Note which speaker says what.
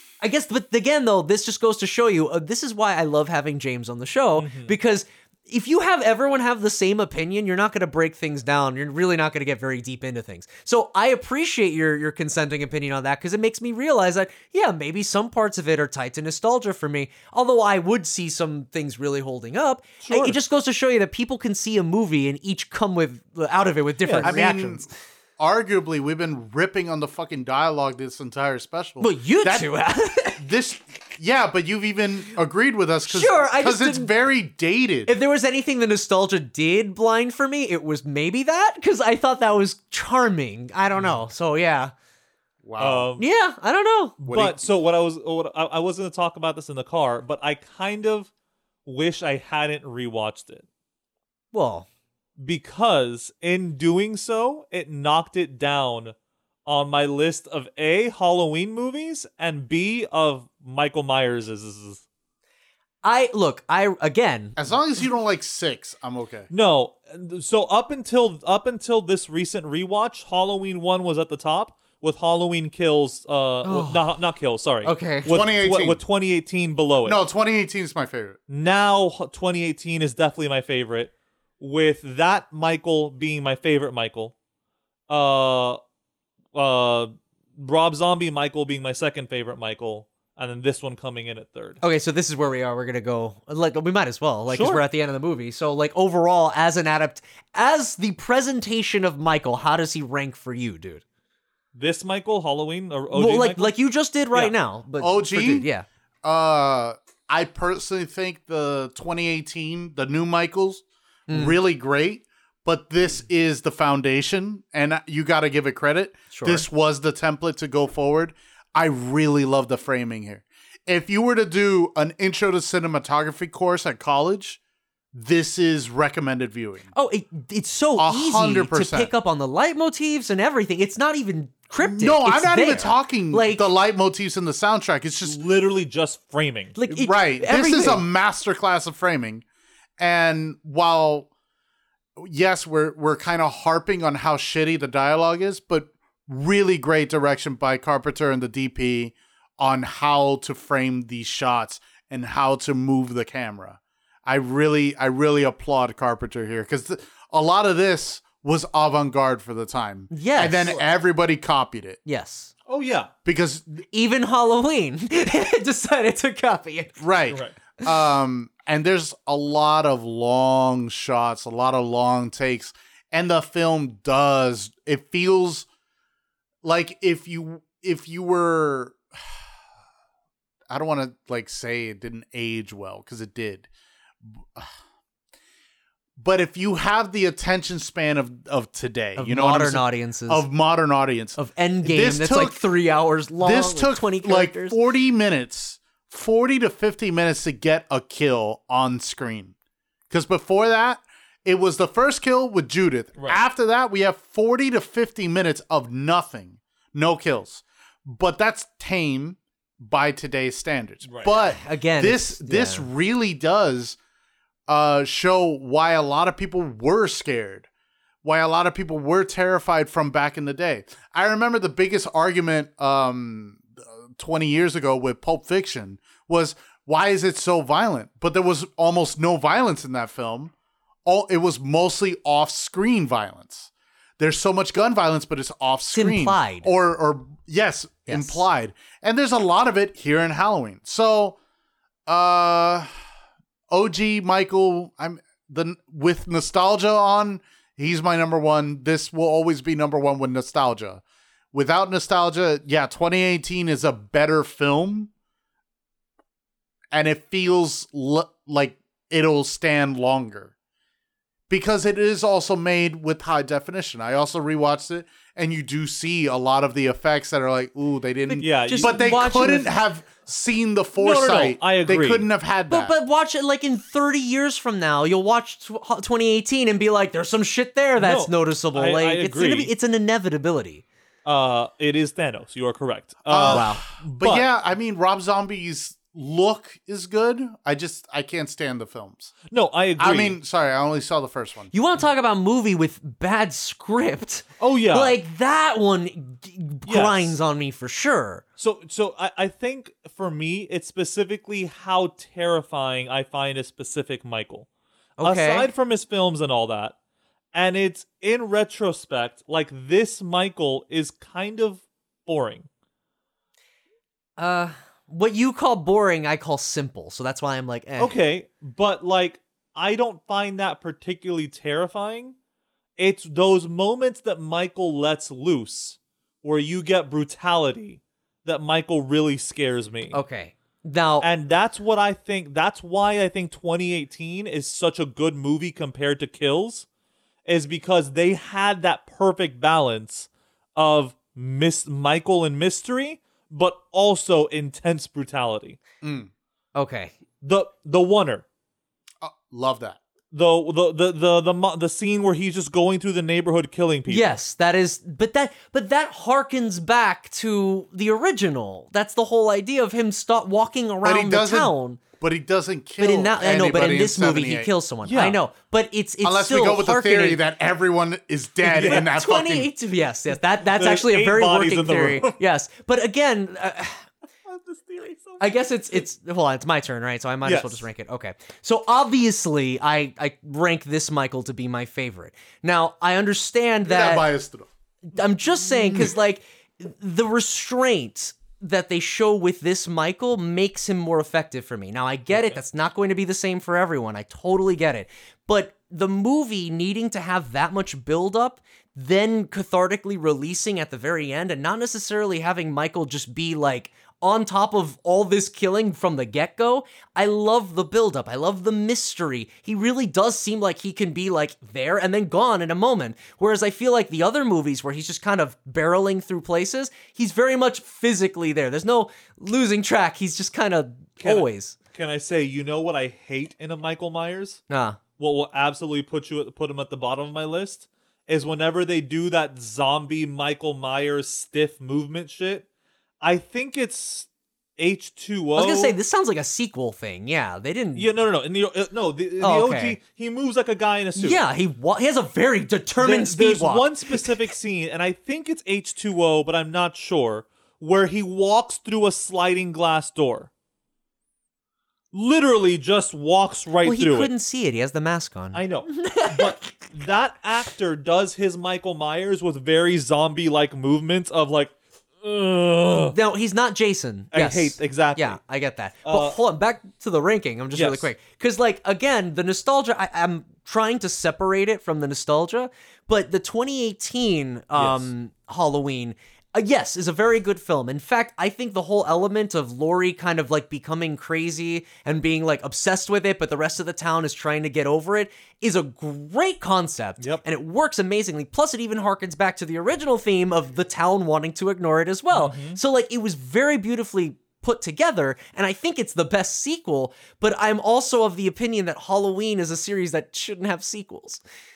Speaker 1: I guess, but again, though, this just goes to show you. Uh, this is why I love having James on the show
Speaker 2: Mm-hmm.
Speaker 1: because if you have everyone have the same opinion, you're not going to break things down. You're really not going to get very deep into things. So I appreciate your your consenting opinion on that because it makes me realize that yeah, maybe some parts of it are tied to nostalgia for me. Although I would see some things really holding up. It-
Speaker 3: Sure.
Speaker 1: It just goes to show you that people can see a movie and each come with out of it with different
Speaker 2: I mean,
Speaker 1: reactions.
Speaker 2: arguably, we've been ripping on the fucking dialogue this entire special.
Speaker 1: well, you
Speaker 2: That-
Speaker 1: two.
Speaker 2: This, yeah, but you've even agreed with us because
Speaker 1: Sure, I just
Speaker 2: it's
Speaker 1: didn't-
Speaker 2: very dated.
Speaker 1: If there was anything the nostalgia did blind for me, it was maybe that because I thought that was charming. I don't know. So yeah, Oh.
Speaker 2: wow.
Speaker 3: Um,
Speaker 1: yeah, I don't know.
Speaker 2: do you-
Speaker 3: but so what I was, what I, I was going to talk about this in the car, but I kind of wish I hadn't rewatched it
Speaker 1: Well,
Speaker 3: because in doing so, it knocked it down on my list of a Halloween movies and B of Michael Myers is
Speaker 1: I look. I again.
Speaker 2: as long as you don't like six, I'm okay.
Speaker 3: no. So up until up until this recent rewatch, Halloween one was at the top with Halloween kills. Uh, not not kills. Sorry.
Speaker 1: Okay.
Speaker 3: With,
Speaker 2: 2018.
Speaker 3: With 2018 below it.
Speaker 2: No, 2018 is my favorite.
Speaker 3: now 2018 is definitely my favorite with that michael being my favorite michael uh uh rob zombie michael being my second favorite michael and then this one coming in at third.
Speaker 1: Okay, so this is where we are. We're gonna go. Like we might as well. Like 'cause
Speaker 3: Sure.
Speaker 1: we're at the end of the movie. So like overall, as an adapt, as the presentation of Michael, how does he rank for you, dude?
Speaker 3: This Michael Halloween or OG
Speaker 1: well, like
Speaker 3: Michael?
Speaker 1: like you just did right
Speaker 3: Yeah.
Speaker 1: now. But
Speaker 2: OG?
Speaker 1: for dude, yeah.
Speaker 2: Uh, I personally think the 2018, the new Michaels,
Speaker 1: Hmm.
Speaker 2: really great. But this is the foundation, and you got to give it credit.
Speaker 1: Sure.
Speaker 2: This was the template to go forward. I really love the framing here. If you were to do an intro to cinematography course at college, this is recommended viewing.
Speaker 1: Oh, it, it's so
Speaker 2: A
Speaker 1: easy
Speaker 2: hundred
Speaker 1: to
Speaker 2: percent.
Speaker 1: pick up on the light motifs and everything. It's not even cryptic.
Speaker 2: No, I'm
Speaker 1: It's
Speaker 2: not even
Speaker 1: there.
Speaker 2: talking like
Speaker 1: like
Speaker 2: the leitmotifs in the soundtrack. It's just
Speaker 3: literally just framing.
Speaker 1: like e, it-
Speaker 2: right. This is a
Speaker 1: everything.
Speaker 2: masterclass of framing. And while yes, we're we're kind of harping on how shitty the dialogue is, but really great direction by Carpenter and the DP on how to frame these shots and how to move the camera. I really I really applaud Carpenter here cuz a lot of this was avant-garde for the time.
Speaker 1: Yes.
Speaker 2: And then everybody copied it
Speaker 1: yes.
Speaker 3: Oh yeah,
Speaker 2: because
Speaker 1: Even Halloween decided to copy it.
Speaker 2: right. um and there's a lot of long shots a lot of long takes and the film does it feels like if you if you were i don't want to like say it didn't age well because it did but if you have the attention span of of today
Speaker 1: Of
Speaker 2: you know
Speaker 1: modern
Speaker 2: what I'm
Speaker 1: audiences.
Speaker 2: saying? of modern audience
Speaker 1: of Endgame
Speaker 2: This
Speaker 1: that's like
Speaker 2: took-
Speaker 1: three hours long.
Speaker 2: this
Speaker 1: with
Speaker 2: took
Speaker 1: 20
Speaker 2: like
Speaker 1: characters.
Speaker 2: 40 minutes 40 to 50 minutes to get a kill on screen because before that it was the first kill with judith
Speaker 3: Right.
Speaker 2: after that we have 40 to 50 minutes of nothing no kills but that's tame by today's standards
Speaker 3: Right.
Speaker 2: but
Speaker 1: Again,
Speaker 2: this
Speaker 1: it's-
Speaker 2: this
Speaker 1: yeah.
Speaker 2: really does uh show why a lot of people were scared why a lot of people were terrified from back in the day. I remember the biggest argument um, 20 years ago with Pulp Fiction was why is it so violent? But there was almost no violence in that film. All it was mostly off-screen violence. There's so much gun violence, but it's off-screen,
Speaker 1: implied.
Speaker 2: or or yes,
Speaker 1: Yes.
Speaker 2: implied. And there's a lot of it here in Halloween. So, uh, OG Michael, I'm the with nostalgia on. He's my number one. This will always be number one with nostalgia. Without nostalgia, yeah, 2018 is a better film, and it feels l- like it'll stand longer because it is also made with high definition. I also rewatched it, and you do see a lot of the effects that are like, ooh, they didn't.
Speaker 3: Yeah, Just
Speaker 2: but they
Speaker 1: watching
Speaker 2: couldn't
Speaker 1: the-
Speaker 2: have seen
Speaker 3: no,
Speaker 2: the
Speaker 3: no.
Speaker 2: foresight.
Speaker 3: I
Speaker 2: They
Speaker 3: agree.
Speaker 2: couldn't have had that.
Speaker 1: But, but watch it like in 30 years from now, you'll watch tw- 2018 and be like, there's some shit there that's
Speaker 3: No,
Speaker 1: noticeable.
Speaker 3: I- I
Speaker 1: like it's gonna
Speaker 3: agree.
Speaker 1: be, it's an inevitability.
Speaker 3: uh, it is Thanos. You are correct. Uh,
Speaker 2: But, yeah, I mean, Rob Zombie's look is good. I just I can't stand the films.
Speaker 3: no, I agree.
Speaker 2: I mean, sorry, I only saw the first one.
Speaker 1: You want to talk about movie with bad script?
Speaker 3: Oh, yeah.
Speaker 1: like that one g- grinds
Speaker 3: Yes.
Speaker 1: on me for sure.
Speaker 3: So, so I, I think for me, it's specifically how terrifying I find a specific Michael.
Speaker 1: Okay.
Speaker 3: Aside from his films and all that, and it's in retrospect, like this Michael is kind of boring.
Speaker 1: Uh, what you call boring, I call simple. So that's why I'm like, eh.
Speaker 3: Okay, but like I don't find that particularly terrifying. It's those moments that Michael lets loose where you get brutality that Michael really scares me.
Speaker 1: okay. Now,
Speaker 3: And that's what I think. That's why I think 2018 is such a good movie compared to Kills, is because they had that perfect balance of Miss Michael and mystery, but also intense brutality.
Speaker 1: okay,
Speaker 3: The the oneer,
Speaker 2: Oh, love that.
Speaker 3: the the the the the, mo- the scene where he's just going through the neighborhood killing people.
Speaker 1: Yes, that is but that but that harkens back to the original. That's the whole idea of him stop walking
Speaker 2: But he
Speaker 1: around the
Speaker 2: doesn't.
Speaker 1: town.
Speaker 2: But he doesn't kill.
Speaker 1: But in that I know, but
Speaker 2: anybody
Speaker 1: in this movie he
Speaker 2: 78.
Speaker 1: kills someone.
Speaker 3: Yeah.
Speaker 1: I know. But it's it's
Speaker 2: Unless
Speaker 1: still
Speaker 2: we go with the
Speaker 1: harkening.
Speaker 2: theory that everyone is dead in that fucking.
Speaker 1: 28 yes, yes. That that's
Speaker 3: There's
Speaker 1: actually a
Speaker 3: eight
Speaker 1: very
Speaker 3: bodies
Speaker 1: working
Speaker 3: in the
Speaker 1: theory.
Speaker 3: room.
Speaker 1: Yes. But again, uh,
Speaker 3: so
Speaker 1: I guess it's it's well, it's my turn, right? So I might as well
Speaker 3: Yes.
Speaker 1: just rank it. Okay. So obviously, I I rank this Michael to be my favorite. Now, I understand
Speaker 2: That
Speaker 1: that
Speaker 2: biased.
Speaker 1: I'm just saying because like the restraint that they show with this Michael makes him more effective for me. Now I get it, that's not going to be the same for everyone. I totally get it. But the movie needing to have that much build up, then cathartically releasing at the very end and not necessarily having Michael just be like on top of all this killing from the get go, I love the buildup. I love the mystery. He really does seem like he can be like there and then gone in a moment. Whereas I feel like the other movies where he's just kind of barreling through places, he's very much physically there. There's no losing track. He's just kind of
Speaker 3: Can I-
Speaker 1: always.
Speaker 3: Can I say, you know what I hate in a Michael Myers?
Speaker 1: Nah.
Speaker 3: What will absolutely put you at, put him at the bottom of my list is whenever they do that zombie Michael Myers stiff movement shit. I think it's H two O.
Speaker 1: I was gonna say this sounds like a sequel thing. Yeah, they didn't.
Speaker 3: Yeah, no, no, no. In the uh, no, the, in
Speaker 1: Oh,
Speaker 3: the
Speaker 1: okay.
Speaker 3: OG, he moves like a guy in a suit.
Speaker 1: yeah, he wa- he has a very
Speaker 3: There-
Speaker 1: determined speed
Speaker 3: there's
Speaker 1: walk.
Speaker 3: one specific scene, and I think it's H two O, but I'm not sure, where he walks through a sliding glass door. Literally, just walks right
Speaker 1: well, he
Speaker 3: through
Speaker 1: couldn't
Speaker 3: it.
Speaker 1: see it. He has the mask on.
Speaker 3: I know, but that actor does his Michael Myers with very zombie-like movements of like, "Ugh."
Speaker 1: No, he's not Jason.
Speaker 3: Oh. I
Speaker 1: Yes.
Speaker 3: hate- exactly.
Speaker 1: Yeah, I get that.
Speaker 3: Uh,
Speaker 1: but hold on, back to the ranking. I'm just really
Speaker 3: Yes.
Speaker 1: quick because, like, again, the nostalgia. I, I'm trying to separate it from the nostalgia, but the 2018 um, Halloween. Uh, yes, is a very good film. In fact, I think the whole element of Laurie kind of like becoming crazy and being like obsessed with it, but the rest of the town is trying to get over it is a great concept.
Speaker 3: Yep.
Speaker 1: And it works amazingly. Plus, it even harkens back to the original theme of the town wanting to ignore it as well. So, like, it was very beautifully put together, and I think it's the best sequel, but I'm also of the opinion that Halloween is a series that shouldn't have sequels.